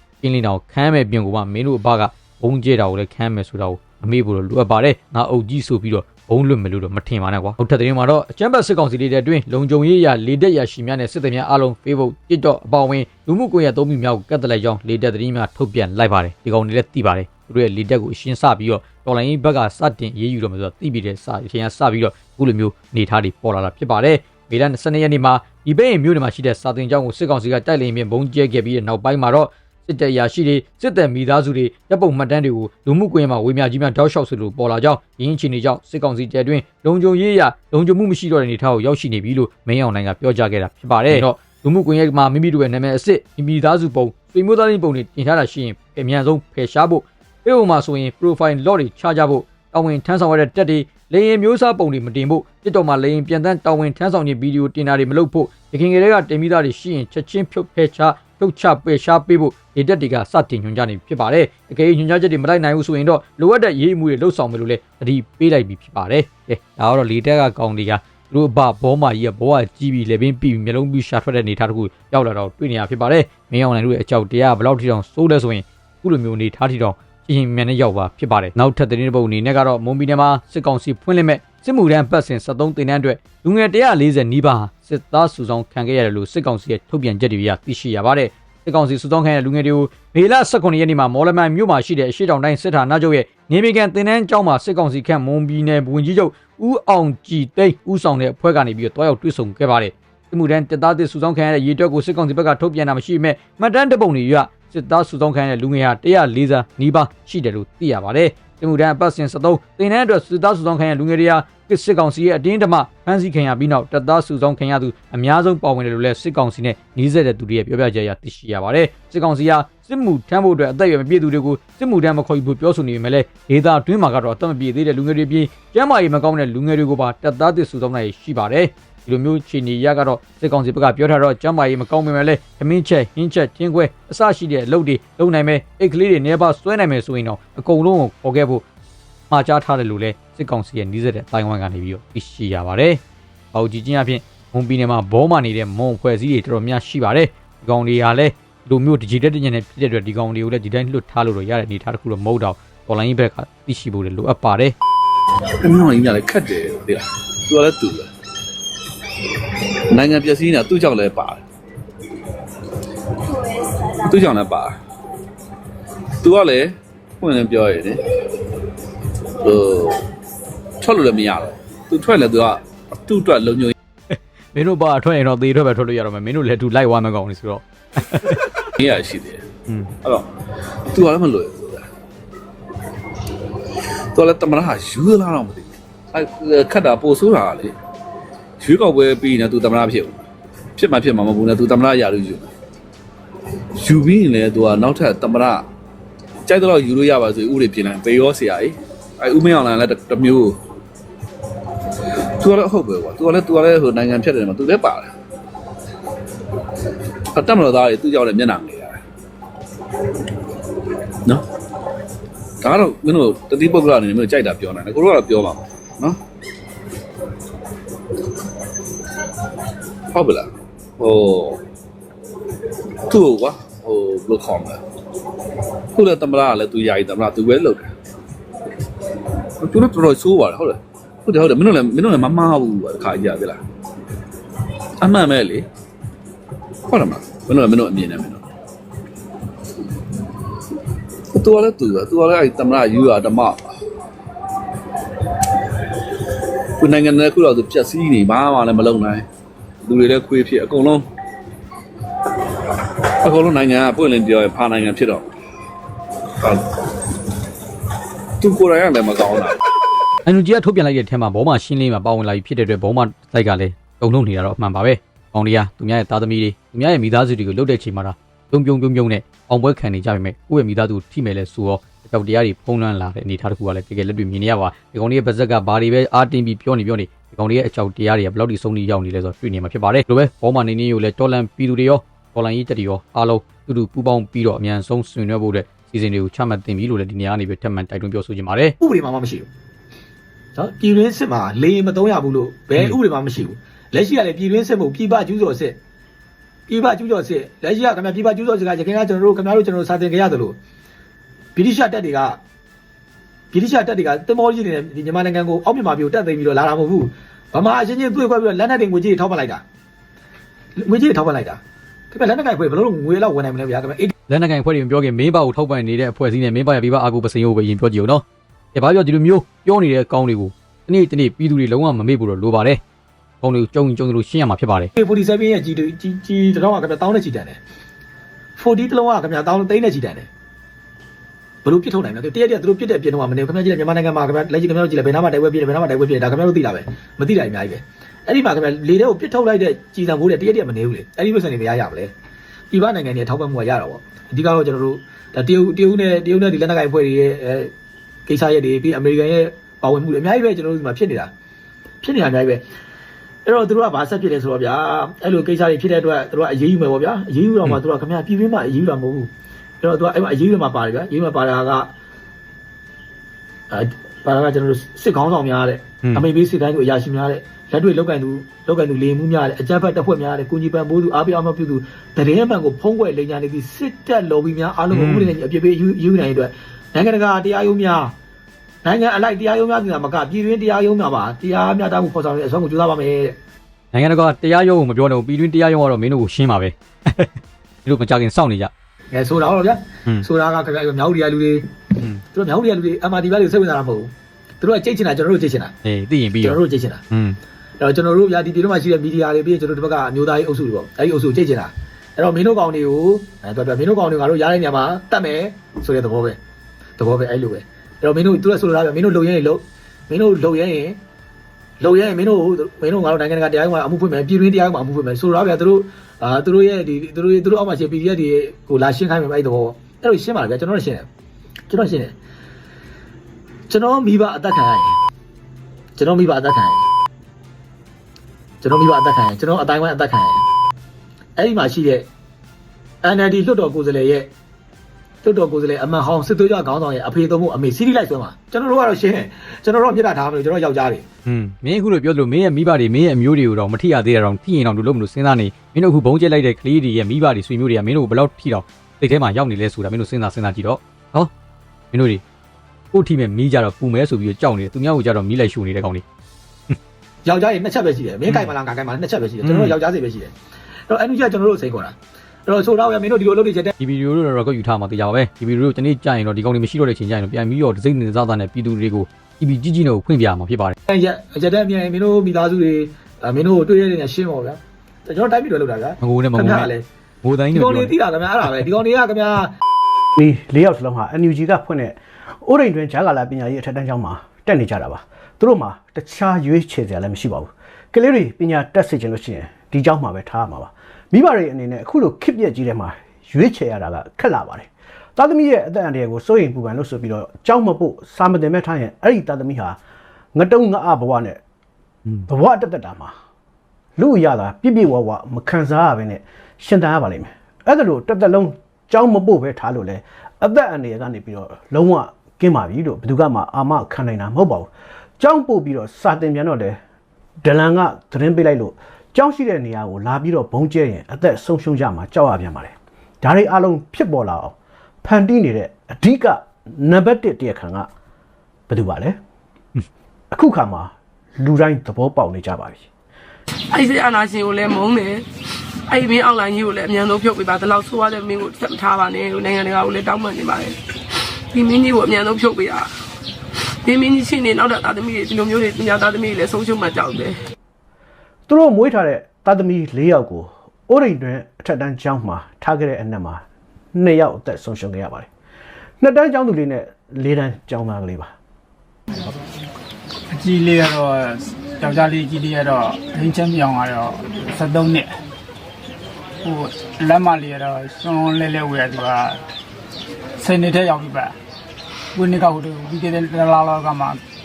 ကင်းလင်းတော်ခမ်းမဲ့ပြင်ကိုမှမင်းတို့အဘကဘုံကျဲတာကိုလည်းခမ်းမယ်ဆိုတာကိုအမေ့ဖို့လိုအပ်ပါတယ်။ငါအုပ်ကြီးဆိုပြီးတော့ဘုံလွတ်မယ်လို့တော့မထင်ပါနဲ့ကွာ။ဟုတ်တဲ့သတင်းမှာတော့အချမ်းဘတ်စစ်ကောင်စီလေးတဲ့အတွင်းလုံခြုံရေးရလေတက်ရရှိများနဲ့စစ်သည်များအားလုံး Facebook TikTok အပေါင်းဝင်လူမှုကွန်ရက်သုံးမျိုးများကိုကတ်တက်လိုက်ကြောင်းလေတက်သတင်းများထုတ်ပြန်လိုက်ပါတယ်။ဒီကောင်တွေလည်းသိပါတယ်။ သူတို့ရဲ့လေတက်ကိုအရှင်းစပြီးတော့တော်လိုင်းဘက်ကစတင်ရေးယူတော့မယ်ဆိုတော့သိပြီးတဲ့စအချိန်ကစပြီးတော့အခုလိုမျိုးနေသားတွေပေါ်လာတာဖြစ်ပါတယ်။မေလ22ရက်နေ့မှာဒီဘိတ်မြို့နယ်မှာရှိတဲ့စာတင်ကျောင်းကိုစစ်ကောင်စီကတိုက်လိမ်ပြင်ဘုံကျဲခဲ့ပြီးတဲ့နောက်ပိုင်းမှာတော့စစ်တပ်ရာရှိတွေစစ်တပ်မိသားစုတွေရပ်ပုံမှတ်တမ်းတွေကိုလူမှုကွန်ရက်မှာဝေမျှကြီးများတောက်လျှောက်ဆိုလို့ပေါ်လာကြောင်းရင်းချီနေကြောင်းစစ်ကောင်စီတဲတွင်လုံခြုံရေးရလုံခြုံမှုမရှိတော့တဲ့အနေအထားကိုရောက်ရှိနေပြီလို့မင်းအောင်နိုင်ကပြောကြားခဲ့တာဖြစ်ပါတယ်။တော့လူမှုကွန်ရက်မှာမိမိတို့ရဲ့နာမည်အစစ်မိမိသားစုပုံဆွေမျိုးသားချင်းပုံတွေတင်ထားတာရှိရင်အမြန်ဆုံးဖယ်ရှားဖို့ ပေပုံမှာဆိုရင် profile log တွေချကြဖို့တာဝန်ထမ်းဆောင်ရတဲ့တက်တွေလေရင်မျိုးစားပုံတွေမတင်ဖို့တစ်တော်မှာလေရင်ပြန်တန်းတာဝန်ထမ်းဆောင်ခြင်းဗီဒီယိုတင်တာတွေမလုပ်ဖို့ရခင်ကလေးကတင်ပြီးသားတွေရှိရင်ချက်ချင်းဖြုတ်ဖယ်ရှားဖြုတ်ချပယ်ရှားပေးဖို့ဒေတက်တွေကစတင်ညွှန်ကြားနေဖြစ်ပါတယ်။တကယ်ညွှန်ကြားချက်တွေမလိုက်နိုင်ဘူးဆိုရင်တော့လိုအပ်တဲ့ရေးမှုတွေလှုပ်ဆောင်မယ်လို့လည်းသတိပေးလိုက်ပြီးဖြစ်ပါတယ်။ကဲဒါကတော့လေတက်ကကောင်းတွေကသူတို့ဘဘောမာကြီးကဘောကကြီးပြီးလေပင်ပြီးမျက်လုံးပြီးရှာထွက်တဲ့အနေထားတခုရောက်လာတော့တွေ့နေရဖြစ်ပါတယ်။မင်းအောင်နိုင်တို့ရဲ့အကြောက်တရားဘယ်လောက်ထိတောင်စိုးလဲဆိုရင်ခုလိုမျိုးအနေထားထိတောင် ရင်မြန်နဲ့ရောက်ပါဖြစ်ပါတယ်။နောက်ထပ်သတင်းတစ်ပုဒ်အနေနဲ့ကတော့မွန်ပြည်နယ်မှာစစ်ကောင်စီဖွင့်လှစ်မဲ့စစ်မှုထမ်းပတ်စဉ်73တင်တန်းအတွက်လူငယ်140နီးပါးစစ်သားစုဆောင်ခံခဲ့ရတယ်လို့စစ်ကောင်စီရဲ့ထုတ်ပြန်ချက်တွေအရသိရှိရပါတယ်။စစ်ကောင်စီစုဆောင်ခံရတဲ့လူငယ်တွေကိုမေလ18ရက်နေ့မှာမော်လမြိုင်မြို့မှာရှိတဲ့အရှိတောင်တိုင်းစစ်ဌာနချုပ်ရဲ့နေပြည်တော်တင်တန်းကျောင်းမှာစစ်ကောင်စီခန့်မွန်ပြည်နယ်ဝန်ကြီးချုပ်ဦးအောင်ကြည်သိန်းဦးဆောင်တဲ့အဖွဲ့ကနေပြီးတော့တွားရောက်တွေ့ဆုံခဲ့ပါတယ်။စစ်မှုထမ်းတပ်သားတွေစုဆောင်ခံရတဲ့ရေတွက်ကိုစစ်ကောင်စီဘက်ကထုတ်ပြန်တာမရှိပေမဲ့မှတ်တမ်းတပုံတွေရ စစ်သားစုဆောင်ခံရတဲ့လူငယ်ဟာ140နီးပါးရှိတယ်လို့သိရပါတယ်။စစ်မှုထမ်းအပတ်စဉ်73တင်တန်းအတွက်စစ်သားစုဆောင်ခံရတဲ့လူငယ်တွေဟာစစ်ကောင်စီရဲ့အတင်းဓမ္မဖမ်းဆီးခံရပြီးနောက်တပ်သားစုဆောင်ခံရသူအများဆုံးပါဝင်တယ်လို့လည်းစစ်ကောင်စီနဲ့နှီးစက်တဲ့သူတွေရဲ့ပြောပြချက်အရသိရှိရပါတယ်။စစ်ကောင်စီကစစ်မှုထမ်းဖို့အတွက်အသက်အရွယ်မပြည့်သူတွေကိုစစ်မှုထမ်းမခေါ်ယူဖို့ပြောဆိုနေပေမဲ့လည်းဒေသအတွင်းမှာကတော့အသက်မပြည့်သေးတဲ့လူငယ်တွေပြင်ကျန်းမာရေးမကောင်းတဲ့လူငယ်တွေကိုပါတပ်သားသစ်စုဆောင်နိုင်ရှိပါတယ်။ ဒီလိုမျိုးခြေနေရကတော့စစ်ကောင်စီဘက်ကပြောထားတော့ကျမ်းမာရေးမကောင်းပေမဲ့လည်းခမင်းချက်ဟင်းချက်ချင်းခွဲအစရှိတဲ့အလုပ်တွေလုပ်နိုင်မယ်အိတ်ကလေးတွေနေပါဆွဲနိုင်မယ်ဆိုရင်တော့အကုန်လုံးကိုပေါ်ခဲ့ဖို့မှာကြားထားတယ်လို့လည်းစစ်ကောင်စီရဲ့နှီးစက်တဲ့တိုင်ဝမ်ကနေပြီးတော့သိရှိရပါတယ်။အောက်ကြည့်ချင်းအဖြစ်မွန်ပြည်နယ်မှာဘောမာနေတဲ့မွန်ဖွဲ့စည်းတွေတော်တော်များရှိပါတယ်။ဒီကောင်တွေဟာလည်းလူမျိုး digital တင်ညာနဲ့ဖြစ်တဲ့အတွက်ဒီကောင်တွေကိုလည်းဒီတိုင်းလွတ်ထားလို့တော့ရတဲ့အနေအထားတစ်ခုတော့မဟုတ်တော့ online ဘက်ကသိရှိဖို့လည်းလိုအပ်ပါတယ်အမှန်ကြီးလည်းခက်တယ်ဒီလားသူကလည်းသူပဲ နိုင်ငံပျက်စီးနေတာသူ့ကြောင့်လည်းပါတယ်သူ့ကြောင့်လည်းပါတယ်သူကလည်းဖွင့်လည်းပြောရတယ်ဟိုထွက်လို့လည်းမရတော့သူထွက်လည်းသူကသူ့အတွက်လုံညုံမင်းတို့ဘာထွက်ရင်တော့သေထွက်ပဲထွက်လို့ရတော့မယ်မင်းတို့လည်းတူလိုက်ဝမ်းမကောင်းနေဆိုတော့ရေးရရှိတယ်อืมအဲ့တော့သူကလည်းမလွယ်ဘူးသူကလည်းတမရဟာယူလာတော့မသိဘူးအဲ့ခက်တာပို့ဆိုးတာကလေ ရွေးကောက်ပွဲပြီးနေသူတမရဖြစ်ဘူးဖြစ်မှဖြစ်မှာမဟုတ်ဘူးနဲ့သူတမရရာလို့ယူယူပြီးရင်လည်းသူကနောက်ထပ်တမရကြိုက်တော့ယူလို့ရပါဆိုဥတွေပြင်လိုက်ပေရောဆရာကြီးအဲ့ဥမင်းအောင်လည်းတစ်မျိုးသူကလည်းဟုတ်ပဲကွာသူကလည်းသူကလည်းဟိုနိုင်ငံဖြတ်တယ်မှာသူလည်းပါတယ်အတက်မလို့သားတွေသူကြောင့်လည်းမျက်နှာငယ်ရတယ်နော်ဒါကတော့မင်းတို့တတိပုဂ္ဂလအနေနဲ့မင်းတို့ကြိုက်တာပြောနိုင်တယ်ကိုတို့ကတော့ပြောပါမယ်နော် ဟုတ်ပါလားဟိုသူ့ကွာဟိုဘယ်လိုခေါ်မလဲခုလည်းတမရကလည်းသူယာယီတမရသူပဲလုပ်တယ်သူလည်းတော်တော်ဆိုးပါတယ်ဟုတ်လားဟုတ်တယ်ဟုတ်တယ်မင်းတို့လည်းမင်းတို့လည်းမမားဘူးကွာတခါကြီးရပြီလားအမှန်ပဲလေဟုတ်တယ်မလားမင်းတို့လည်းမင်းတို့အမြင်နဲ့မင်းတို့သူကလည်းသူကသူကလည်းအဲ့တမရယူရဓမ္မခုနိုင်ငံနဲ့ခုတော့သူပြက်စီးနေဘာမှလည်းမလုပ်နိုင် လူတွေလည်းခွေးဖြစ်အကုန်လုံးအကုန်လုံးနိုင်ငံကပွင့်လင်းပြောရင်ဖာနိုင်ငံဖြစ်တော့ဟုတ်သူကိုယ်တိုင်ကလည်းမကောင်းတာအန်ယူဂျီကထုတ်ပြန်လိုက်တဲ့အထက်မှာဘောမရှင်းလင်းမှာပါဝင်လာပြီးဖြစ်တဲ့အတွက်ဘောမလိုက်ကလည်းတုံလုံးနေတာတော့အမှန်ပါပဲ။အောင်တရားသူများရဲ့သားသမီးတွေသူများရဲ့မိသားစုတွေကိုလှုပ်တဲ့ချိန်မှာတော့ပြုံပြုံပြုံပြုံနဲ့အောင်ပွဲခံနေကြပါမယ်။ကိုယ့်ရဲ့မိသားစုထိမယ်လဲဆိုတော့အကြောက်တရားတွေဖုံးလွှမ်းလာတဲ့အနေအထားတစ်ခုကလည်းတကယ်လက်တွေ့မြင်နေရပါဒီကောင်လေးရဲ့ဗဇက်ကဘာတွေပဲအားတင်းပြီးပြောနေပြောနေဒီ ကောင်လေးရဲ့အကြောက်တရားတွေကဘယ်လောက်ထိဆုံးနေရောက်နေလဲဆိုတော့တွေ့နေမှာဖြစ်ပါတယ်။ဒီလိုပဲဘောမနေနေကိုလည်းတော်လန်ပြည်သူတွေရောတော်လန်ရေးတက်တွေရောအားလုံးတူတူပူးပေါင်းပြီးတော့အမြန်ဆုံးဆွေးနွေးဖို့တဲ့စီစဉ်တွေကိုချမှတ်တင်ပြီလို့လည်းဒီနေရာကနေပဲထပ်မံတိုက်တွန်းပြောဆိုချင်ပါတယ်။ဥပဒေမှာမှမရှိဘူးနော်ပြည်တွင်းစစ်မှာလေမသုံးရဘူးလို့ဘယ်ဥပဒေမှာမရှိဘူးလက်ရှိကလည်းပြည်တွင်းစစ်မှုပြည်ပကျူးကျော်စစ်ပြည်ပကျူးကျော်စစ်လက်ရှိကခင်ဗျပြည်ပကျူးကျော်စစ်ကရခိုင်ကကျွန်တော်တို့ခင်ဗျားတို့ကျွန်တော်တို့စာသင်ကြရတယ်လို့ဗြိတိရှတပ်တွေက ဗြိတိရှတပ်တွေကတင်မောကြီးနေဒီမြန်မာနိုင်ငံကိုအောက်မြန်မာပြည်ကိုတက်သိမ်းပြီးတော့လာတာမဟုတ်ဘူးဗမာအချင်းချင်းတွေ့ခွဲပြီးတော့လက်နက်တွေငွေကြေးထောက်ပံ့လိုက်တာငွေကြေးထောက်ပံ့လိုက်တာခင်ဗျလက်နက်ကင်ဖွဲ့ဘယ်လိုငွေလောက်ဝင်နိုင်မလဲဗျာခင်ဗျလက်နက်ကိုင်ဖွဲ့တွေမပြောခင်မင်းပါကိုထောက်ပံ့နေတဲ့အဖွဲ့အစည်းနဲ့မင်းပါရပြပအာကိုပစိန်ကိုပဲရင်ပြောကြည့်ဦးနော်။ဒီဘာပြောဒီလိုမျိုးပြောနေတဲ့ကောင်းတွေကိုဒီနေ့ဒီနေ့ပြည်သူတွေလုံးဝမမေ့ဘူးတော့လိုပါတယ်။ကောင်းတွေကိုကြုံကြုံလို့ရှင်းရမှာဖြစ်ပါတယ်47ရဲ့ကြီးကြီးကြီးတစ်လုံးကခင်ဗျတောင်းနဲ့ချီတန်တယ်40တစ်လုံးကခင်ဗျတောင်းသိန်းနဲ့ချီတန်တယ် ဘယ်လိုပြစ်ထုတ်နိုင်လဲတရက်တရက်သူတို့ပြစ်တဲ့ပြစ်တော့မနေဘူးခင်ဗျကြည့်လိုက်မြန်မာနိုင်ငံမှာခင်ဗျလက်ရှိခင်ဗျတို့ကြည့်လိုက်ဘယ်နားမှာတိုက်ပွဲပြစ်တယ်ဘယ်နားမှာတိုက်ပွဲပြစ်တယ်ဒါခင်ဗျတို့သိတာပဲမသိတာအများကြီးပဲအဲ့ဒီမှာခင်ဗျလေတဲ့ကိုပြစ်ထုတ်လိုက်တဲ့ကြည်စံမိုးတဲ့တရက်တရက်မနေဘူးလေအဲ့ဒီလိုစံနေမရရပါလေပြည်ပနိုင်ငံတွေထောက်ပံ့မှုကရတာပေါ့အဓိကတော့ကျွန်တော်တို့ဒါတရုတ်တရုတ်နဲ့တရုတ်နဲ့ဒီလက်နက်ကိုင်ဖွဲ့တွေရဲ့အဲကိစ္စရက်တွေပြီးအမေရိကန်ရဲ့ပါဝင်မှုတွေအများကြီးပဲကျွန်တော်တို့ဒီမှာဖြစ်နေတာဖြစ်နေတာအများကြီးပဲအဲ့တော့သူတို့ကဘာဆက်ဖြစ်လဲဆိုတော့ဗျာအဲ့လိုကိစ္စတွေဖြစ်တဲ့အတွက်သူတို့ကအရေးယူမယ်ပေါ့ဗျာအရေးယူတော့မှသူတို့ကခင်ဗျာပြည်ပင်းမှာအရေးယူတာမဟုတ်ဘူး အဲ့တော့သူကအဲ့မှာအရေးယူမှာပါတယ်ဗျာအရေးယူမှာပါတာကအဲပါတာကကျွန်တော်တို့စစ်ကောင်းဆောင်များတဲ့အမိပေးစစ်တိုင်းတို့အရာရှိများတဲ့လက်တွေ့လောက်ကင်သူလောက်ကင်သူလေမှုများတဲ့အကြမ်းဖက်တပ်ဖွဲ့များတဲ့ကုညီပန်ပိုးသူအားပေးအောင်မပြုသူတရေမှန်ကိုဖုံးကွယ်လိန်ညာနေပြီးစစ်တပ်လော်ဘီများအားလုံးကိုဥပဒေနဲ့အပြစ်ပေးယူယူနိုင်တဲ့အတွက်နိုင်ငံတကာတရားရုံးများနိုင်ငံအလိုက်တရားရုံးများပြင်တာမကပြည်တွင်းတရားရုံးများပါတရားမျှတမှုဖော်ဆောင်တဲ့အဆုံးကိုကြိုးစားပါမယ်တဲ့။နိုင်ငံတကာတရားရုံးကိုမပြောတော့ဘူးပြည်တွင်းတရားရုံးကတော့မင်းတို့ကိုရှင်းပါပဲ။ဒီလိုမကြခင်စောင့်နေကြ အဲဆိုတာတော့ဗျာ။ဟွန်းဆိုတာကခင်ဗျာမြောက်ဒီရလူတွေဟွန်းသူတို့မြောက်ဒီရလူတွေ MRT ဘက်ကိုစိတ်ဝင်စားတာမဟုတ်ဘူးသူတို့ကကြိတ်ချင်တာကျွန်တော်တို့ကြိတ်ချင်တာအေးသိရင်ပြီးကျွန်ရောတော်တို့ကြိတ်ချင်တာ။ဟွန်းအဲ့တော့ကျွန်တော်တို့ဗျာဒီပြည်တော့မှရှိတဲ့မီဒီယာတွေပြီးရင်ကျွန်တော်တို့ဒီဘက်ကအမျိုးသားရေးအုပ်စုတွေပေါ့အဲ့ဒီအုပ်စုကိုကြိတ်ချင်တာအဲ့တော့မင်းတို့ကောင်တွေကိုအဲတော့မင်းတို့ကောင်တွေကတော့ရားတဲ့နေရာမှာတတ်မယ်ဆိုတဲ့သဘောပဲသဘောပဲအဲ့လိုပဲအဲ့တော့မင်းတို့သူကဆိုလိုတာဗျမင်းတို့လုံရင်လုံမင်းတို့လုံရင်လုံရင်မင်းတို့မင်းတို့ငါတို့နိုင်ငံတကာတရားရုံးမှာအမှုဖွင့်မယ်ပြည်တွင်းတရားရုံးမှာအမှုဖွင့်မယ်ဆိုတော့ဗျာသူတို့ အာသူတို့ရဲ့ဒီသူတို့သူတို့အောက်မှာရှိ PDF တွေကိုလာရှင်းခိုင်းမယ်အဲ့ဒီသဘောပေါ့အဲ့လိုရှင်းပါလားဗျာကျွန်တော်တို့ရှင်းတယ်ကျွန်တော်ရှင်းတယ်ကျွန်တော်မိဘအသက်ခံရရင်ကျွန်တော်မိဘအသက်ခံရရင်ကျွန်တော်မိဘအသက်ခံရရင်ကျွန်တော်အတိုင်းဝိုင်းအသက်ခံရရင်အဲ့ဒီမှာရှိတဲ့ NLD လွတ်တော်ကိုယ်စားလှယ်ရဲ့ တွတ်တော်ကိုယ်စားလှယ်အမန်ဟောင်းစစ်သွေးကြခေါင်းဆောင်ရဲ့အဖေသုံးဖို့အမေစီးရီလိုက်ဆွဲမှာကျွန်တော်တို့ကတော့ရှင်းကျွန်တော်တို့ကမြစ်တာထားမလို့ကျွန်တော်ယောက်ျားတွေဟွန်းမင်းအခုလိုပြောသလိုမင်းရဲ့မိဘတွေမင်းရဲ့အမျိုးတွေကိုတော့မထိရသေးတာတော့ထိရင်တော့လူလို့မလို့စဉ်းစားနေမင်းတို့အခုဘုံကျက်လိုက်တဲ့ကလေးတွေရဲ့မိဘတွေဆွေမျိုးတွေကမင်းတို့ဘယ်လောက်ထိတော့စိတ်ထဲမှာရောက်နေလဲဆိုတာမင်းတို့စဉ်းစားစဉ်းစားကြည့်တော့ဟောမင်းတို့တွေကိုထိမဲ့မီးကြတော့ပူမဲဆိုပြီးတော့ကြောက်နေတယ်သူများကိုကြတော့မီးလိုက်ရှူနေတဲ့ကောင်လေးယောက်ျားတွေနှစ်ချက်ပဲရှိတယ်မင်းကြိုင်မလားငါကြိုင်မလားနှစ်ချက်ပဲရှိတယ်ကျွန်တော်တို့ယောက်ျားစီပဲရှိတယ်အဲ့တော့အန်ယူကကျွန်တော်တို့အစိမ်းခေါ်တာအဲ့ တော့ဆိုတော့ရမင်းတို့ဒီလိုလုပ်နေချက်တဲ့ဒီဗီဒီယိုတို့တော့ record ယူထားမှာသိကြပါပဲဒီဗီဒီယိုတို့တနေ့ကြာရင်တော့ဒီကောင်လေးမရှိတော့တဲ့ချိန်ကြာရင်တော့ပြန်ပြီးတော့ဒစိမ့်နေစားသားနဲ့ပြည်သူတွေကို TV ကြီးကြီးနဲ့ဖွင့်ပြမှာဖြစ်ပါတယ်ရက်ရက်တဲ့အမြန်မင်းတို့မိသားစုတွေမင်းတို့တွေ့ရတဲ့ရှင်းပါဗျာကျွန်တော်တိုင်းပြည်တွေလောက်တာဗျာမငိုနဲ့မငိုနဲ့ငိုတိုင်းဒီနဲ့ကောင်ပြောလေးသိတာခင်ဗျာအဲ့ဒါပဲဒီကောင်လေးကခင်ဗျာဒီ၄ယောက်စလုံးဟာ NUG ကဖွင့်တဲ့အိုးရိန်တွင်ဂျာကာလာပညာရေးအထက်တန်းကျောင်းမှာတက်နေကြတာပါသူတို့မှာတခြားရွေးချယ်စရာလည်းမရှိပါဘူးကလေးတွေပညာတက်စေချင်လို့ရှိရင်ဒီကျောင်းမှာပဲထားရမှာပါ မိဘတွေအနေနဲ့အခုလိုခစ်ပြက်ကြီးထဲမှာရွေးချယ်ရတာကခက်လာပါတယ်သားသမီးရဲ့အသက်အန္တရာယ်ကိုစိုးရိမ်ပူပန်လို့ဆိုပြီးတော့ကျောင်းမပို့စာမတင်မဲ့ထားရင်အဲ့ဒီသားသမီးဟာငတုံငအဘဝနဲ့ဘဝတက်တက်တာမှာလူအရသာပြည့်ပြည့်ဝဝမခံစားရဘဲနဲ့ရှင်သန်ရပါလိမ့်မယ်အဲ့ဒါလို့တစ်သက်လုံးကြောင်းမပို့ပဲထားလို့လဲအသက်အန္တရာယ်ကနေပြီးတော့လုံးဝကင်းပါပြီလို့ဘယ်သူကမှအာမခံနိုင်တာမဟုတ်ပါဘူးကြောင်းပို့ပြီးတော့စာတင်ပြန်တော့လေဒလန်ကသတင်းပေးလိုက်လို့ ကြောင်းရှိတဲ့နေရာကိုလာပြီးတော့ဘုံကျဲရင်အသက်ဆုံးရှုံးကြမှာကြောက်ရပြန်ပါတယ်ဒါတွေအလုံးဖြစ်ပေါ်လာအောင်ဖန်တီးနေတဲ့အဓိကနံပါတ်1တရားခံကဘယ်သူပါလဲအခုခါမှာလူတိုင်းသဘောပေါက်နေကြပါပြီအဲ့ဒီအနာရှင်ကိုလည်းမုန်းတယ်အဲ့ဒီမင်းအောင်လိုင်းကြီးကိုလည်းအမြန်ဆုံးဖြုတ်ပေးပါဒီလောက်ဆိုရတဲ့မင်းကိုဆက်မထားပါနဲ့လို့နိုင်ငံတကာကိုလည်းတောင်းပန်နေပါတယ်ဒီမင်းကြီးကိုအမြန်ဆုံးဖြုတ်ပေးတာဒီမင်းကြီးရှင်နေနောက်တဲ့သားသမီးတွေဒီလိုမျိုးတွေသူများသားသမီးတွေလည်းဆုံးရှုံးမှကြောက်တယ် သူတို့မွေးထားတဲ့သားသမီး၄ယောက်ကိုအိုးရိန်တွင်အထက်တန်းကျောင်းမှာထားခဲ့တဲ့အနက်မှာ၂ယောက်အသက်ဆုံးရှုံးခဲ့ရပါတယ်။နှစ်တန်းကျောင်းသူလေးနဲ့၄တန်းကျောင်းသားကလေးပါအကြီးလေးကတော့ယောက်ျားလေးကြီးလေးကတော့ရင်းချမ်းမြောင်ကတော့73နှစ်ဟိုလက်မလေးကတော့စွန်းလဲလဲဝယ်သူကဆယ်နှစ်တည်းရောက်ပြီပါဝင်းနေကဟိုတူဒီကတဲ့လာလာကမှ